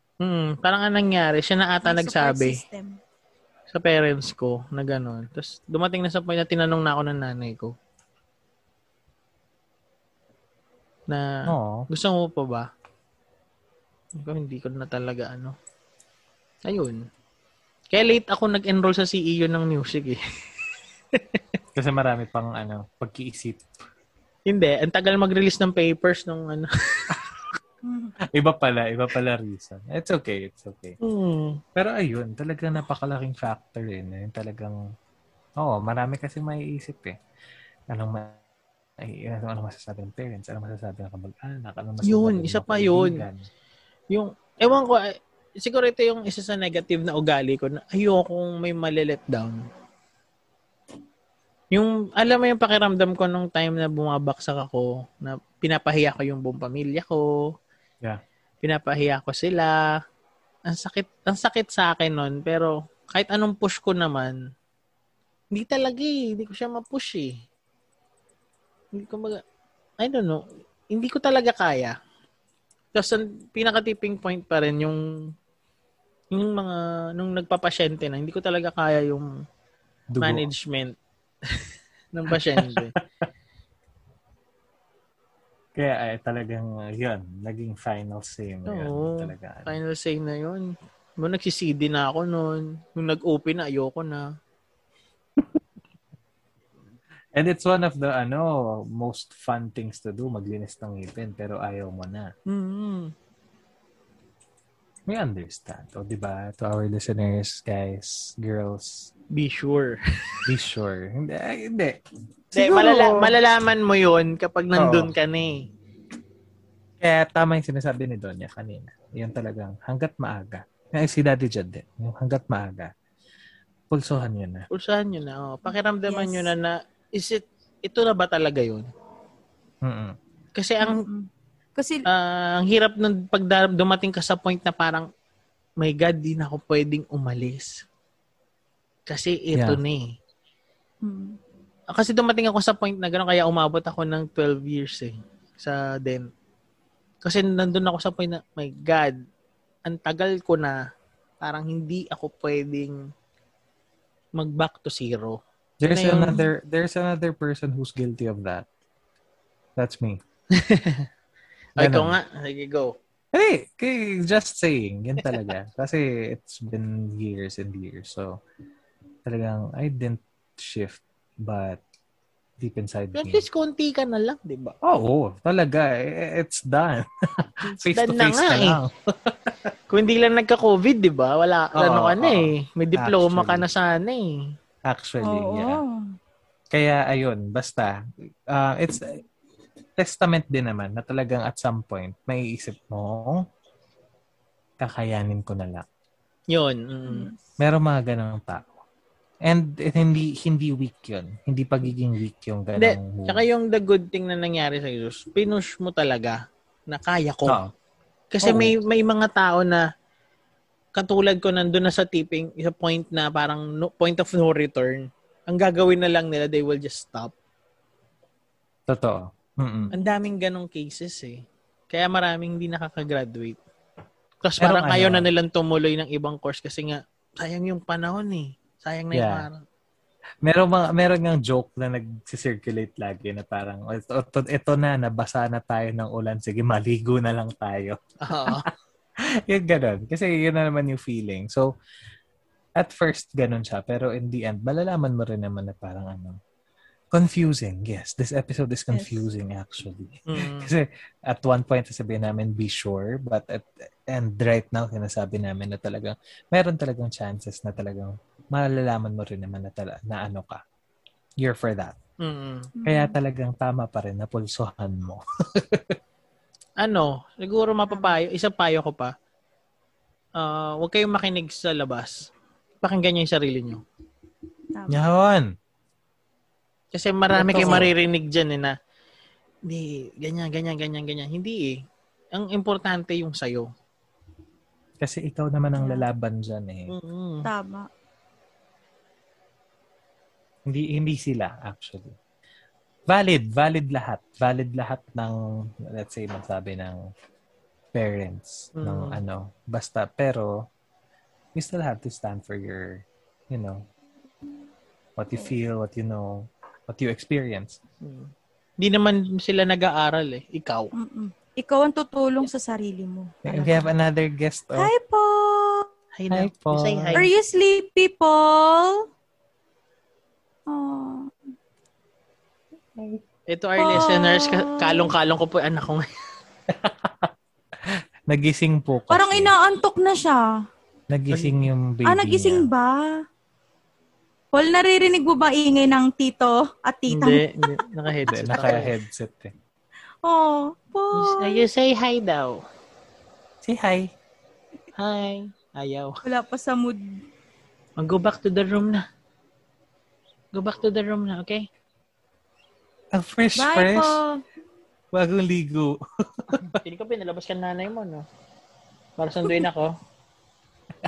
hmm, parang anong nangyari, siya na ata May nagsabi support system. sa parents ko na gano'n. Tapos dumating na sa point na tinanong na ako ng nanay ko na Oo. gusto mo pa ba? Sabi ko, Hindi ko na talaga ano. Ayun. Kaya late ako nag-enroll sa CEU ng music eh. Kasi marami pang ano, pagkiisip. Hindi, ang tagal mag-release ng papers nung ano. Mm. Iba pala, iba pala reason. It's okay, it's okay. Hmm. Pero ayun, talagang napakalaking factor eh. na Yung talagang, oo, marami kasi maiisip eh. Anong ma ay, ano, ano masasabi ng parents? Ano masasabi ng kamag-anak? Ano masasabi Yun, ng isa mga pa yun. kaibigan? Yung, ewan ko, eh, siguro ito yung isa sa negative na ugali ko na ayokong may malilet down. Yung, alam mo yung pakiramdam ko nung time na bumabaksak ako, na pinapahiya ko yung buong pamilya ko. Yeah. Pinapahiya ko sila. Ang sakit, ang sakit sa akin nun, pero kahit anong push ko naman, hindi talaga eh. Hindi ko siya ma-push eh. Hindi ko mag... I don't know. Hindi ko talaga kaya. Tapos ang pinaka-tipping point pa rin yung yung mga nung nagpapasyente na hindi ko talaga kaya yung Dugo. management ng pasyente. Kaya ay, talagang uh, yun, naging final same. Oo. Yun, talaga. Final say na yun. Nung nagsisidi na ako noon, nung nag-open na, ayoko na. And it's one of the ano most fun things to do, maglinis ng ngipin pero ayaw mo na. Mm-hmm. mm We understand. O, di ba? To our listeners, guys, girls, Be sure. be sure. Hindi, ay, hindi. Hindi, Siguro- malala- malalaman mo yun kapag nandun ka na eh. Kaya tama yung sinasabi ni Donya kanina. Yun talagang hanggat maaga. Kaya si Daddy Jad din. Yung hanggat maaga. Pulsohan yun na. Pulsahan nyo na. Oh. Pakiramdaman Yes. nyo na na, is it, ito na ba talaga yun? Mm-mm. Kasi Mm-hmm. ang, Mm. Kasi ah, ang hirap nun pag da- dumating ka sa point na parang, my God, di na ako pwedeng umalis. Kasi ito Yeah. na eh. mm, Ah, Kasi dumating ako sa point na gano'n, kaya umabot ako ng 12 years eh, sa den. Kasi nandun ako sa point na, my God, ang tagal ko na, parang hindi ako pwedeng mag-back to zero. Ano There's Yun na yun. another there's another person who's guilty of that. That's me. Ay, Ah, ito Ganun. nga, sige go. Hey, kay- just saying. Yan talaga. Kasi it's been years and years. So, talagang I didn't shift but deep inside Pero at me. Oh, least konti ka na lang, di ba? Oo, talaga. eh, It's done. Face to done na face nga ka eh. lang. Kung hindi lang nagka-COVID, di ba? Wala, Oo, ano ka na oo. eh. May diploma ka Actually. na sana eh. Actually, Oo. yeah. Kaya ayun, basta uh, it's testament din naman na talagang at some point maiisip mo kakayanin ko na lang. Yun. mm. Merong mga ganong tao. And it- hindi hindi weak 'yun. Hindi pagiging weak 'yung ganong. Hindi, Tsaka yung the good thing na nangyari sa Jesus, pinush mo talaga na kaya ko. Oo. Kasi Oo. may may mga tao na katulad ko nandun na sa tipping, sa point na parang no, point of no return. Ang gagawin na lang nila, they will just stop. Totoo. Mm-mm. Ang daming ganong cases eh. Kaya maraming hindi nakakagraduate. Tapos Pero parang ano- ayaw na nilang tumuloy ng ibang course kasi nga, sayang yung panahon eh. Sayang na yung Yeah. araw. Merong mga merong ngang joke na nag-circulate lagi na parang "Oh, ito, ito, ito na nabasa na tayo ng ulan sige maligo na lang tayo. Oo. yung ganun. Kasi yun na naman yung feeling. So, at first, ganun siya. Pero in the end, malalaman mo rin naman na parang ano, confusing. Yes, this episode is confusing actually. Mm. Kasi at one point, sasabihin namin, be sure. But at, and right now, sinasabi namin na talagang, meron talagang chances na talagang malalaman mo rin naman na, tala, na ano ka. You're for that. Mm. Kaya talagang tama pa rin na pulsohan mo. ano, siguro mapapayo, isa payo ko pa. Ah, huwag kayong makinig sa labas. Pakinggan niyo yung sarili niyo. Tama. Yan! Kasi marami Totoo. kayong maririnig diyan eh na hindi ganyan ganyan ganyan ganyan. Hindi eh. Ang importante yung sayo. Kasi ikaw naman ang lalaban dyan eh. Mm-mm. Tama. Hindi hindi sila actually. Valid, valid lahat. Valid lahat ng let's say magsabi ng parents Mm. ng ano, basta pero you still have to stand for your, you know, what you feel, what you know, what you experience. Mm. Hindi naman sila nag-aaral eh, ikaw. Mm-mm. Ikaw ang tutulong sa sarili mo. We have another guest oh, of Hi, po! Hi, Hi, na. Paul. Say hi. Are you sleepy, Paul? Oh. Ito our Paul. listeners, ka- kalong-kalong ko po yung anak ko. ngayon. nagising po kasi. Parang inaantok na siya. nagising yung baby. ah, niya. nagising ba? Paul, naririnig mo ba ingay ng tito at tita? hindi, hindi. Hindi, Naka-headset. naka-headset eh. Oh, ako. Paul. You say hi daw. Say hi. Hi. Ayaw. Wala pa sa mood. Oh, go back to the room na. Go back to the room na, okay? Ang fresh, Bye, fresh. Paul. Bagong ligo. Pili ko pinalabas ka ng nanay mo, no? Para sunduin ako.